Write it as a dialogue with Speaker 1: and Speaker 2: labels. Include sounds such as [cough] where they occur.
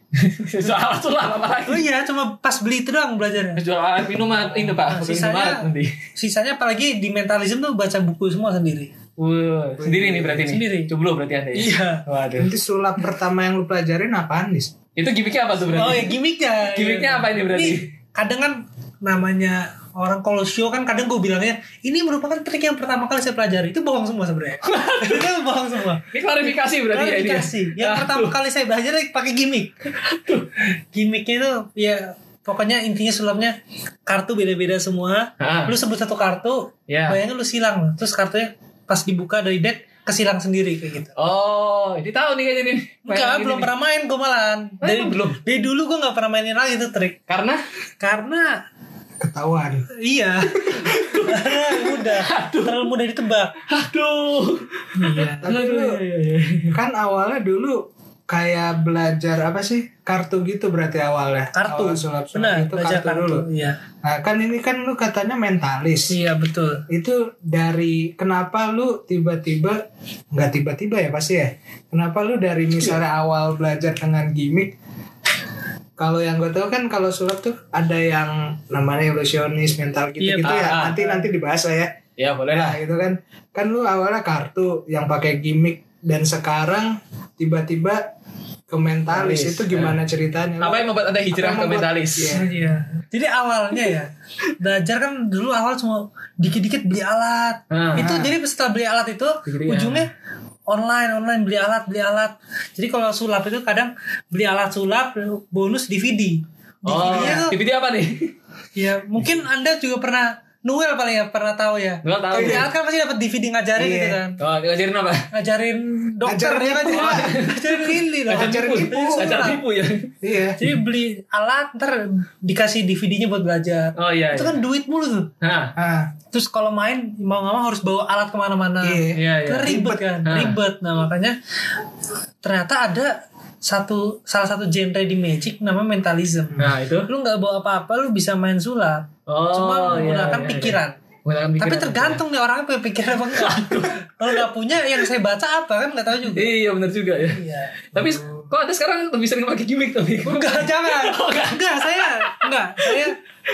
Speaker 1: Jual alat sulap apa lagi?
Speaker 2: Oh iya, cuma pas beli itu doang belajarnya.
Speaker 1: Jual alat minuman ini pak.
Speaker 2: Nah,
Speaker 1: Minuman
Speaker 2: sisanya-
Speaker 1: nanti.
Speaker 2: Sisanya apalagi di mentalisme tuh baca buku semua sendiri.
Speaker 1: Wah, sendiri nih berarti nih.
Speaker 2: Sendiri.
Speaker 1: Cublo berarti anda ya.
Speaker 2: Iya.
Speaker 1: Waduh.
Speaker 3: Nanti sulap pertama yang lu pelajarin apaan, Dis?
Speaker 1: Itu gimmicknya apa tuh berarti?
Speaker 2: Oh ya gimmicknya.
Speaker 1: Gimmicknya apa ini berarti?
Speaker 2: Nih, kadang kan namanya orang kalau show kan kadang gue bilangnya ini merupakan trik yang pertama kali saya pelajari itu bohong semua sebenarnya
Speaker 1: [laughs]
Speaker 2: itu bohong semua
Speaker 1: Ini klarifikasi berarti ya ini. ya?
Speaker 2: klarifikasi. Yang
Speaker 1: Ah,
Speaker 2: pertama kali saya belajar pakai gimmick. Gimmicknya itu ya pokoknya intinya sulapnya kartu beda-beda semua.
Speaker 1: Ah.
Speaker 2: Lu sebut satu kartu,
Speaker 1: Ya.
Speaker 2: bayangin lu silang. Terus kartunya pas dibuka dari deck kesilang sendiri kayak gitu.
Speaker 1: Oh, ini tahu nih kayaknya nih. Mainan
Speaker 2: Enggak,
Speaker 1: gini
Speaker 2: belum
Speaker 1: nih.
Speaker 2: pernah main gue malahan.
Speaker 1: Oh,
Speaker 2: Dari,
Speaker 1: emang belum?
Speaker 2: dari dulu gue nggak pernah mainin lagi itu trik.
Speaker 1: Karena
Speaker 2: Karena
Speaker 3: Ketahuan.
Speaker 2: iya, Karena mudah, terlalu mudah ditebak.
Speaker 1: aduh.
Speaker 2: Iya.
Speaker 3: Tapi
Speaker 1: Aduh,
Speaker 3: lu-
Speaker 1: iya, iya, iya.
Speaker 3: kan awalnya dulu kayak belajar apa sih? Kartu gitu berarti awalnya.
Speaker 2: Kartu,
Speaker 3: Awal sulap sulap
Speaker 2: benar.
Speaker 3: itu
Speaker 2: belajar
Speaker 3: kartu, dulu.
Speaker 2: Iya,
Speaker 3: Nah, kan ini kan lu katanya mentalis.
Speaker 2: iya betul.
Speaker 3: Itu dari kenapa lu tiba-tiba nggak tiba-tiba ya pasti ya. Kenapa lu dari misalnya awal belajar dengan gimmick kalau yang gue tahu kan kalau sulap tuh ada yang namanya ilusionis mental gitu-gitu
Speaker 1: Iya,
Speaker 3: ya.
Speaker 1: Pak.
Speaker 3: Nanti nanti dibahas lah ya.
Speaker 1: Ya boleh lah.
Speaker 3: Nah gitu kan Kan lu awalnya kartu yang pakai gimmick Dan sekarang tiba-tiba ke
Speaker 1: Mentalis,
Speaker 3: mentalis
Speaker 1: ya.
Speaker 3: Itu gimana ceritanya Lu-
Speaker 1: Apa yang membuat anda hijrah ke
Speaker 3: Apa yang membuat-
Speaker 1: mentalis?
Speaker 3: Iya.
Speaker 2: Iya. Jadi awalnya ya belajar kan dulu awal cuma dikit-dikit beli alat.
Speaker 1: Ah.
Speaker 2: itu jadi setelah beli alat itu
Speaker 3: ya.
Speaker 1: Dikit-dikit,
Speaker 2: ujungnya online online beli alat beli alat. Jadi kalau sulap itu kadang beli alat sulap bonus DVD.
Speaker 1: Oh,
Speaker 2: DVD-nya tuh
Speaker 3: Oh.
Speaker 1: DVD apa nih?
Speaker 2: ya mungkin Anda juga pernah Noel paling ya pernah tahu ya.
Speaker 1: Noel tahu.
Speaker 2: Kalau di Alat kan pasti dapat DVD ngajarin
Speaker 3: Iya.
Speaker 2: gitu kan.
Speaker 1: Oh, ngajarin apa?
Speaker 2: Ngajarin dokter
Speaker 3: Ngajarin
Speaker 2: dia
Speaker 3: nipu,
Speaker 2: ngajarin,
Speaker 3: Pak.
Speaker 2: ngajarin ini loh.
Speaker 3: Ngajarin nipu.
Speaker 1: Ajar nipu ya.
Speaker 3: Iya.
Speaker 2: Jadi beli alat ntar dikasih DVD-nya buat belajar.
Speaker 1: Oh iya.
Speaker 2: Itu
Speaker 1: iya.
Speaker 2: kan duit mulu tuh.
Speaker 1: Nah,
Speaker 3: Ah,
Speaker 2: Terus kalau main mau nggak mau harus bawa alat kemana-mana.
Speaker 3: iya.
Speaker 1: iya iya.
Speaker 2: Kan ribet kan,
Speaker 1: Ah.
Speaker 2: ribet. Nah makanya ternyata ada satu salah satu genre di Magic namanya mentalism.
Speaker 1: Nah, itu.
Speaker 2: Lu nggak bawa apa-apa, lu bisa main sulap.
Speaker 1: Oh,
Speaker 2: Cuma
Speaker 1: iya,
Speaker 2: menggunakan
Speaker 1: iya, iya.
Speaker 2: pikiran.
Speaker 1: Menggunakan pikiran.
Speaker 2: Tapi tergantung nih orangnya punya pikiran apa enggak. Kalau nggak punya, yang saya baca apa kan nggak tahu juga.
Speaker 1: Iya, benar juga ya.
Speaker 2: Iya.
Speaker 1: Tapi kok ada sekarang lebih sering pakai gimmick tapi.
Speaker 2: Enggak, jangan.
Speaker 1: Oh,
Speaker 2: Enggak, saya enggak. Saya